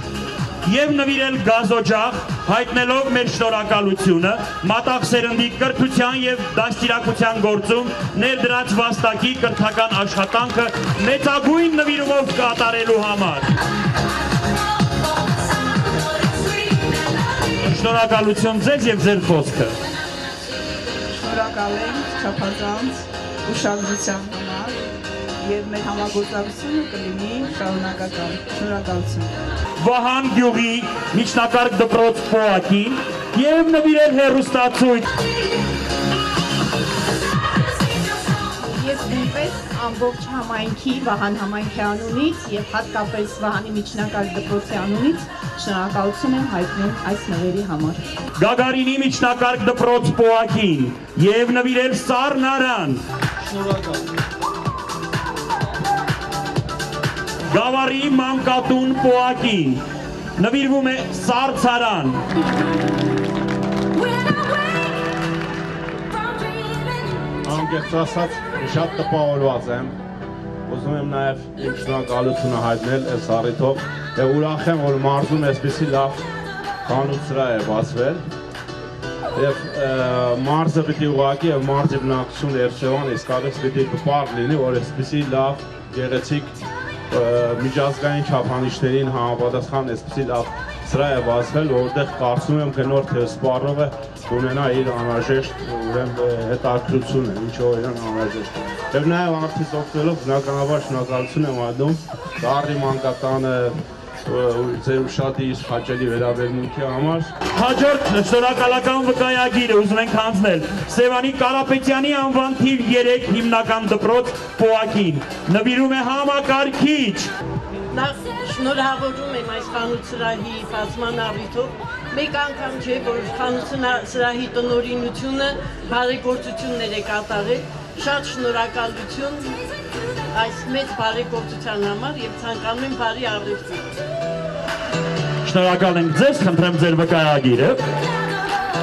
եւ նվիրել գազօջախ, հայտնելով մեր շնորհակալությունը մատաղ սերնդի կրթության եւ դաստիարակության գործում ներդրած վաստակի կրթական աշխատանքը մեծագույն նվիրումով կատարելու համար։ Շնորհակալություն ձեզ եւ ձեր խոսքը։ Շնորհակալ ենք չափազանց ուշադրության համար եւ մեր համագործակցությունը կլինի շարունակական։ Շնորհակալություն։ Վահան գյուղի միջնակարգ դպրոց փոակին եւ նվիրել հերոստացույց Ես նույնպես ամբողջ համայնքի Վահան համայնքի անունից եւ հատկապես Վահանի միջնակարգ դպրոցի անունից շնորհակալություն եմ հայտնում այս նվերի համար։ Գագարինի միջնակարգ դպրոց փոակին եւ նվիրել Սառնարան Գավառի մանկատուն փոակին նվիրվում է Սարցարան Անկեղծ ասած, շատ տպավորված եմ։ Ուզում եմ նաև իմ շնորհակալությունը հայտնել այս առիթով եւ ուրախ եմ, որ մարզում այսպեսի լավ խանութ սրա է բացվել։ Եվ մարզը պիտի ուղակի եւ մարզի բնակչությունը Երևան իսկապես պիտի պար լինի, որ այսպեսի լավ գեղեցիկ միջազգային չափանիշներին համապատասխան այսպեսի լավ սրա է բացվել, որտեղ կարծում եմ կնոր թե սպառողը ունենա իր անհրաժեշտ ուրեմն հետաքրությունը, ինչով իրան անհրաժեշտ է։ Եվ նաև արդից օգտվելով բնականաբար շնորհակալություն եմ անում Դարի մանկատանը ձեր շատ իր հաճելի վերաբերմունքի համար։ Հաջորդ շնորհակալական վկայագիրը ուզում ենք հանձնել. Սևանի Կարապետյանի անվան թիվ 3 հիմնական դպրոց փոակին։ Նվիրում է համակարգիչ Նախ շնորհավորում եմ այս խանութսրահի բացման առիթով։ Մեկ անգամ չէ, որ խանութսրահի տնօրինությունը բարեգործություններ է կատարել։ Շատ շնորհակալություն այս մեծ բարեգործության համար եւ ցանկանում եմ բարի առողջություն։ Շնորհակալ ենք ձեզ, խնդրեմ ձեր վկայագիրը։